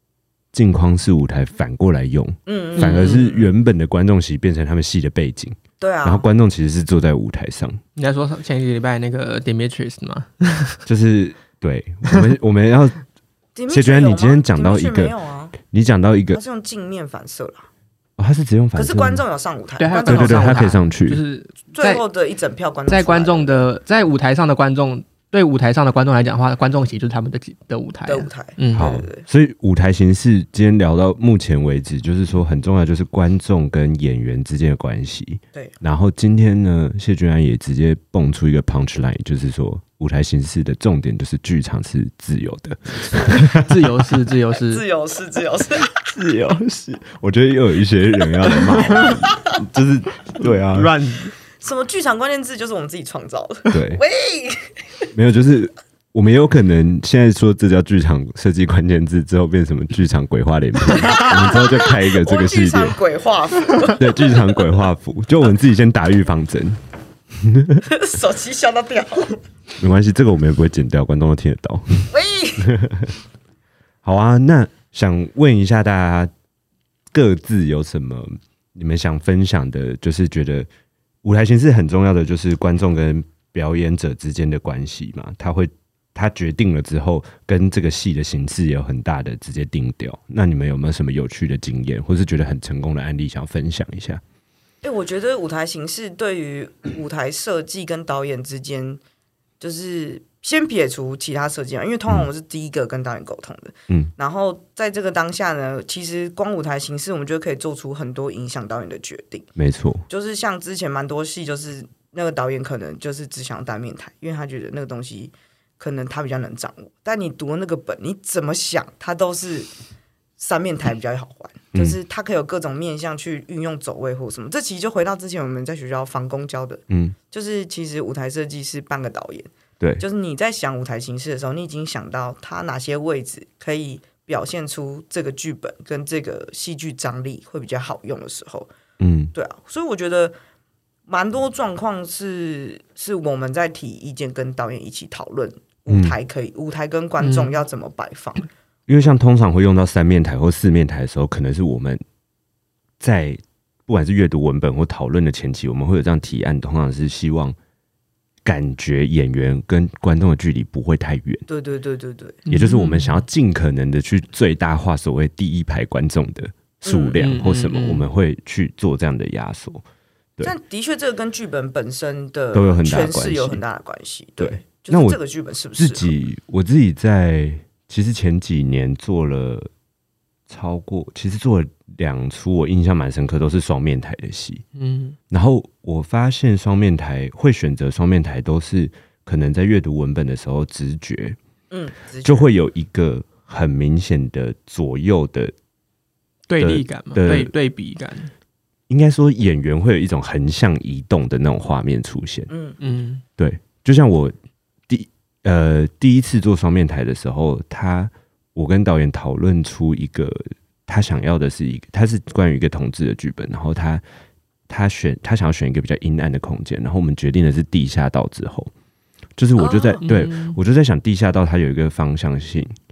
镜框式舞台反过来用，嗯，嗯反而嗯是原本的观众席变成他们戏的背景，对啊，然后观众其实是坐在舞台上，你在说前一个礼拜那个 Demetrius 吗？就是对我们我们要里面谢就娟有你吗今天讲里面到却一个没有啊，你讲到一个它，是用镜面反射啦，哦他是只用反可射吗，是观众有上舞台，对还有观众对有上对对，舞他台可以上去，就是最后的一整票观众出来在了，观众的在舞台上的观众，对舞台上的观众来讲的话，观众席就是他们的的舞台啊。的舞台，嗯，好对对对，所以舞台形式今天聊到目前为止，就是说很重要，就是观众跟演员之间的关系。对，然后今天呢，谢君安也直接蹦出一个 punch line，就是说舞台形式的重点就是剧场是自由的，自由是自由是自由是自由是，自由是， 我觉得又有一些人要来骂我 们，就是对啊，乱 什么剧场关键字就是我们自己创造的，对，没有，就是我们也有可能现在说这叫剧场设计关键字，之后变什么剧场鬼话连篇，我们之后就开一个这 我个们系剧列场。鬼画符，对，剧场鬼画符，就我们自己先打预防针， 手机笑到掉，没关系，这个我们也不会剪掉，观众都听得到。喂， 好啊，那想问一下大家，各自有什么你们想分享的？就是觉得舞台形式很重要的，就是观众跟表演者之间的关系嘛，他会他决定了之后，跟这个戏的形式有很大的直接定调。那你们有没有什么有趣的经验，或是觉得很成功的案例想要分享一下？哎，我觉得舞台形式对于舞台设计跟导演之间，就是先撇除其他设计嘛，因为通常我们是第一个跟导演沟通的，嗯，然后在这个当下呢，其实光舞台形式，我们就可以做出很多影响导演的决定。没错，就是像之前蛮多戏，就是那个导演可能就是只想单面台，因为他觉得那个东西可能他比较能掌握。但你读了那个本，你怎么想，他都是三面台比较好玩，嗯就是他可以有各种面向去运用走位或什么。这其实就回到之前我们在学校防工教的，嗯，就是其实舞台设计是半个导演，对，就是你在想舞台形式的时候，你已经想到它哪些位置可以表现出这个剧本跟这个戏剧张力会比较好用的时候。嗯，对啊，所以我觉得蛮多状况是是我们在提意见，跟导演一起讨论舞台嗯可以、舞台跟观众嗯要怎么摆放。因为像通常会用到三面台或四面台的时候，可能是我们在不管是阅读文本或讨论的前期，我们会有这样提案，通常是希望感觉演员跟观众的距离不会太远，对对对对对，也就是我们想要尽可能的去最大化所谓第一排观众的数量嗯嗯或什么，嗯嗯我们会去做这样的压缩。对但的确这个跟剧本本身的都有很大的诠关释系有很大的关系。对对，那就我是这个剧本是不是自己我自己在其实前几年做了超过，其实做了两出我印象蛮深刻，都是双面台的戏。嗯然后我发现双面台会选择双面台，都是可能在阅读文本的时候，直觉嗯，直觉就会有一个很明显的左右的，对立感嘛，对对对比感，应该说演员会有一种横向移动的那种画面出现。嗯嗯对，就像我第呃第一次做双面台的时候，他我跟导演讨论出一个他想要的是一个，他是关于一个同志的剧本，然后他他选他想要选一个比较阴暗的空间，然后我们决定的是地下道之后，就是我就在、哦对嗯我就在想地下道它有一个方向性，